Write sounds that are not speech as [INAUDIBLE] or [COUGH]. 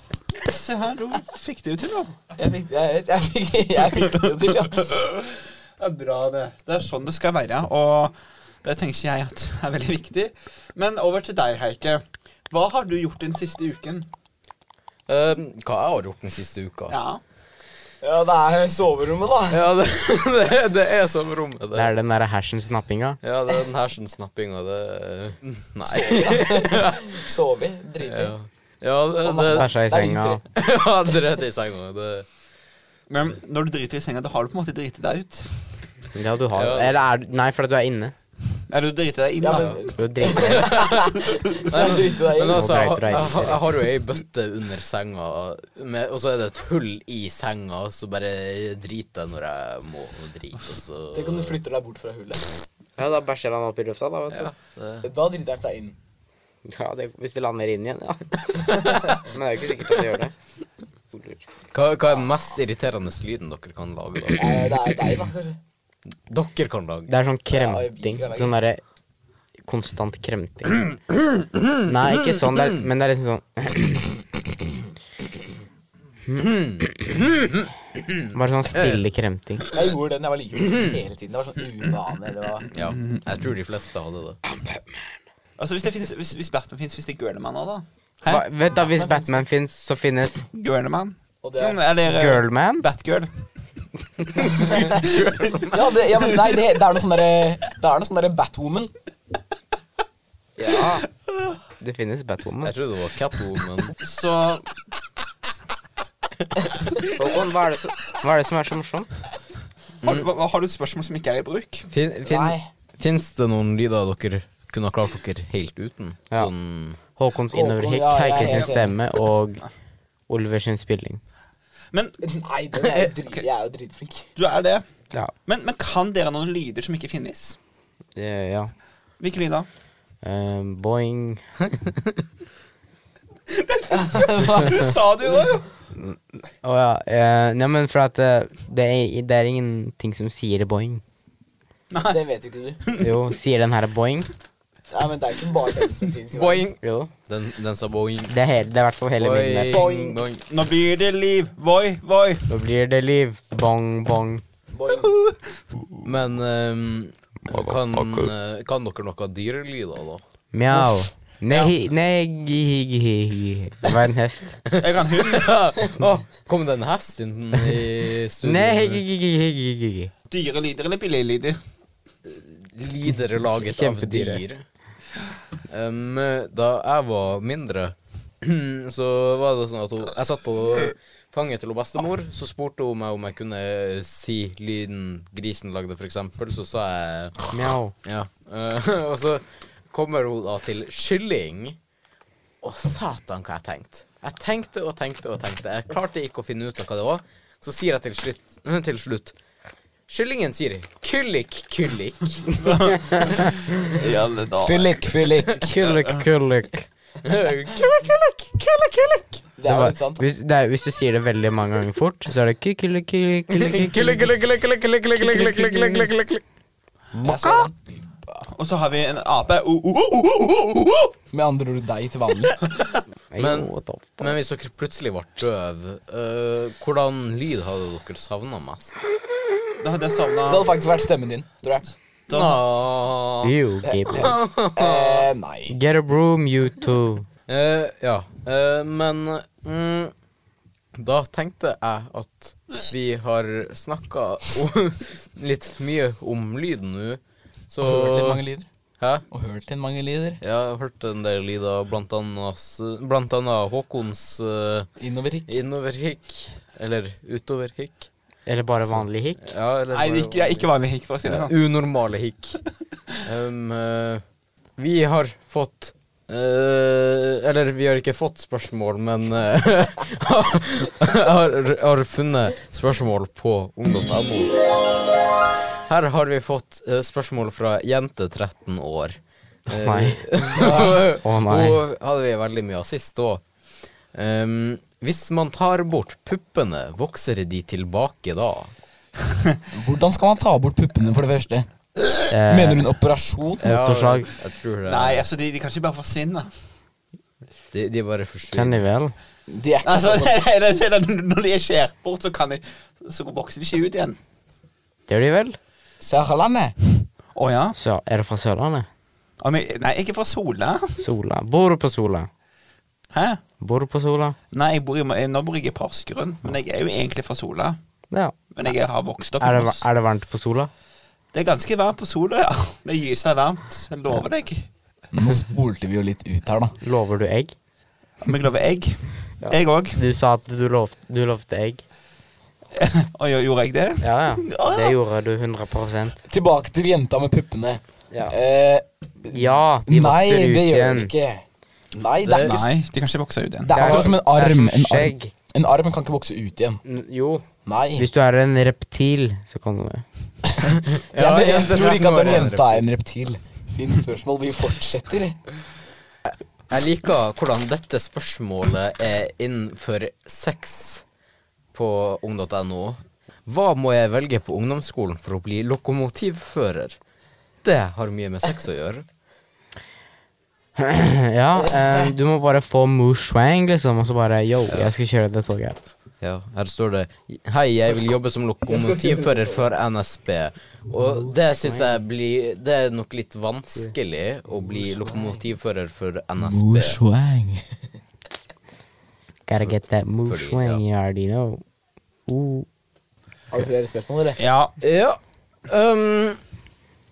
Se her, du fikk det jo til, da. Jeg fikk, jeg, jeg fikk, jeg fikk det til, ja. Det er bra, det. Det er sånn det skal være, og det tenker jeg at er veldig viktig. Men over til deg, Heike. Hva har du gjort den siste uken? eh, Hva jeg har gjort den siste uka? Ja. Ja, det er soverommet, da. Ja, det, [LAUGHS] det, det er som rommet Det er den derre hashen-snappinga. Ja, det er den hersen-snappinga, det er- Nei. Sove i. Drite i. Ja, ja det, det, [LAUGHS] Bæsja i det er din senga. tur. ja, Dreit i senga. Det, Men når du driter i senga, da har du på en måte driti deg ut. Ja, du har Ja. Eller er du Nei, for at du er inne. Eller du driter deg inn, Ja, da. men Du Nei, drikker. men- drite deg Men i. altså, jeg, Nå dreit du deg i jeg, har- jeg har jo ei bøtte under senga, med, og så er det et hull i senga, så bare driter jeg når jeg må drite, og så Tenk om du flytter deg bort fra hullet. Ja, da bæsjer han opp i lufta, da, vet ja, du. det, Da driter han seg inn. Ja, det, hvis det lander inn igjen, ja. Men det er jo ikke sikkert at det gjør det. hva, hva er den mest irriterende lyden dere kan lage? da? Eh, Det er deg, da, kanskje. Dere kan lage. Det er sånn Ja, jeg kremting. liker det. Sånn derre konstant kremting. Nei, ikke sånn, det er, men det er liksom sånn [CLEARS THROAT] Bare sånn stille kremting. Jeg gjorde den jeg var liten hele tiden. Det var sånn uvane eller hva. Ja, jeg tror de fleste hadde det. Altså, hvis, det finnes, hvis, hvis Batman fins, hvis det er Girlman òg, da? Hæ? Hva, vet da, Hvis Batman fins, så finnes Girlman? Og det er- Eller eh, Girlman. Batgirl. Ja, det, ja, men nei, det, det er noe sånn derre Det er noe sånn derre Batwoman. Ja. Det finnes Batwoman. Jeg trodde det var Catwoman. Så Håkon, hva er, det som, hva er det som er så morsomt? har, du- hva- har du et spørsmål som ikke er i bruk? Fin, fin, Nei. Fins det noen lyder dere kunne ha klart dere helt uten? Ja. Sånn Håkons Håkon, innoverhikk, ja, jeg er Heike sin helt enig. stemme og Oliver sin spilling. Men Nei, den er jo drit, jeg er jo dritflink. du er det. Ja. Men, men kan dere noen lyder som ikke finnes? Det, ja. Hvilke lyder? Eh, boing. [LAUGHS] Du sa det jo, da! jo. Å ja. eh, nei, men for at eh, det, er, det er ingenting som sier boing. Det vet jo ikke du. Jo, sier den her boing? Nei, men det er ikke bare den som finnes i verden. Boing! Jo. Den, den sa boing. Det er, he- det er i hvert fall hele bilden der. Boing, Boing. boing. Nå blir det liv. Voi, voi. Nå blir det liv. Bong, bong. Boing. [LAUGHS] Men ehm, kan, eh, kan dere noe dyrelyder, da? Mjau. Nei, nei, gi, gi, gi, gi. Det var en hest. Jeg kan hund. [LAUGHS] Å, kom det en hest inn i studio? Nei, gi, gi, gi, gi, gi, gi. Dyre lyder eller billige lyder? lyder laget av Kjempedyre. dyr. Um, da jeg var mindre, [CLEARS THROAT] så var det sånn at hun Jeg satt på fanget til hun bestemor, så spurte hun meg om jeg kunne si lyden grisen lagde, for eksempel, så sa jeg Mjau. ja. eh, [LAUGHS] og så kommer hun da til kylling. Å, satan, hva jeg tenkte. Jeg tenkte og tenkte og tenkte. Jeg klarte ikke å finne ut av hva det var. Så sier jeg til slutt, [LAUGHS] til slutt. Kyllingen sier kyllik, kyllik. [LAUGHS] I alle dager. Fyllik, fyllik. Kullik, kullik. kyllik, kyllik, kyllik, kyllik. Det er var- litt sant. Hvis, det er, hvis du sier det veldig mange ganger fort, så er det kullik, kullik, kullik, kullik, Kyllik, kullik. kyllik, kyllik, kyllik, kyllik, kyllik, kyllik, kyllik, kyllik, kyllik, kyllik, kyllik. Og så har vi en ape. Oh, oh, oh, oh, oh, oh, oh. Med andre ord deg til vanlig. Nei, Men- jo, topp. Men hvis dere plutselig ble døve, eh, hvordan lyd hadde dere savna mest? Da hadde jeg savna Det hadde faktisk vært stemmen din, tror jeg. Ah. You gamer. Eh, nei. Get a broom, you two. Eh, ja, eh, men mm, da tenkte jeg at vi har snakka [LAUGHS] litt mye om lyden nå, så Og hørt litt mange lyder. Hæ? Og hørt litt mange lyder. Jeg har hørt en del lyder, blant annet, s- blant annet Håkons eh, Innover hikk. innoverhikk, eller utoverhikk. Eller bare vanlig hikk. Ja, eller Nei, det er ikke, jeg er ikke vanlig hikk, for å si det Ja, sånn. Eh, unormale hikk. Um, eh, vi har fått eh, Eller vi har ikke fått spørsmål, men eh, [LAUGHS] har, har funnet spørsmål på ungdom.no. Her har vi fått eh, spørsmål fra jente 13 år. Eh, Nei. [LAUGHS] Å, nei. Hun hadde vi veldig mye av sist òg. Um, hvis man tar bort puppene, vokser de tilbake da? Hvordan skal man ta bort puppene, for det første? Eh, Mener hun operasjon? Motorsag. Ja, jeg tror det. Nei, altså, de, de kan ikke bare forsvinne. De, de bare Kan forsvinner. de vel? De er ikke Altså, [LAUGHS] sånn. det, det, det, det, når de er skjært bort, så, kan de, så vokser de ikke ut igjen. Det gjør de vel? Sørlandet. Å ja? Så, er du fra Sørlandet? Ja, men- Nei, jeg er fra Sola. Sola. Bor du på Sola? Hæ? Bor du på Sola? Nei, jeg bor i, nå bor jeg i Porsgrunn, men jeg er jo egentlig fra Sola. Ja. Men jeg har vokst opp i Er det, Moss. er det varmt på Sola? Det er ganske varmt på Sola, ja. Det gyser varmt. Jeg lover deg. Nå spolte vi jo litt ut her, da. Lover du egg? Om jeg lover egg? Jeg òg. Du sa at du, lov, du lovte egg. Og jo- gjorde jeg det? Ja, [LAUGHS] ja. Det gjorde du 100 Tilbake til jenta med puppene. Ja. Eh, Ja, de nei, vokser ut det gjør igjen. vi ikke. Nei, det er ikke Nei, de kan ikke vokse ut igjen. Det er akkurat som en Det er arm. som En arm, skjegg. en arm kan ikke vokse ut igjen. N- Jo. Nei. Hvis du er en reptil, så kan du [LAUGHS] det. Ja, men jeg jente tror ikke 13 år at den er en jenta reptil. er en reptil. Fint spørsmål. Vi fortsetter. Jeg liker hvordan dette spørsmålet er innenfor sex på ung.no. Hva må jeg velge på ungdomsskolen for å bli lokomotivfører? Det har mye med sex å gjøre. Ja, eh, du må bare få moshwang, liksom, og så bare yo, jeg skal kjøre det toget her. Ja, her står det Hei, jeg vil jobbe som lokomotivfører for NSB. Og det syns jeg blir Det er nok litt vanskelig å bli lokomotivfører for NSB. Gotta get that moshwang, Fordi, you already know. Ooh. Har du flere spørsmål, eller? Ja. Ja. Um,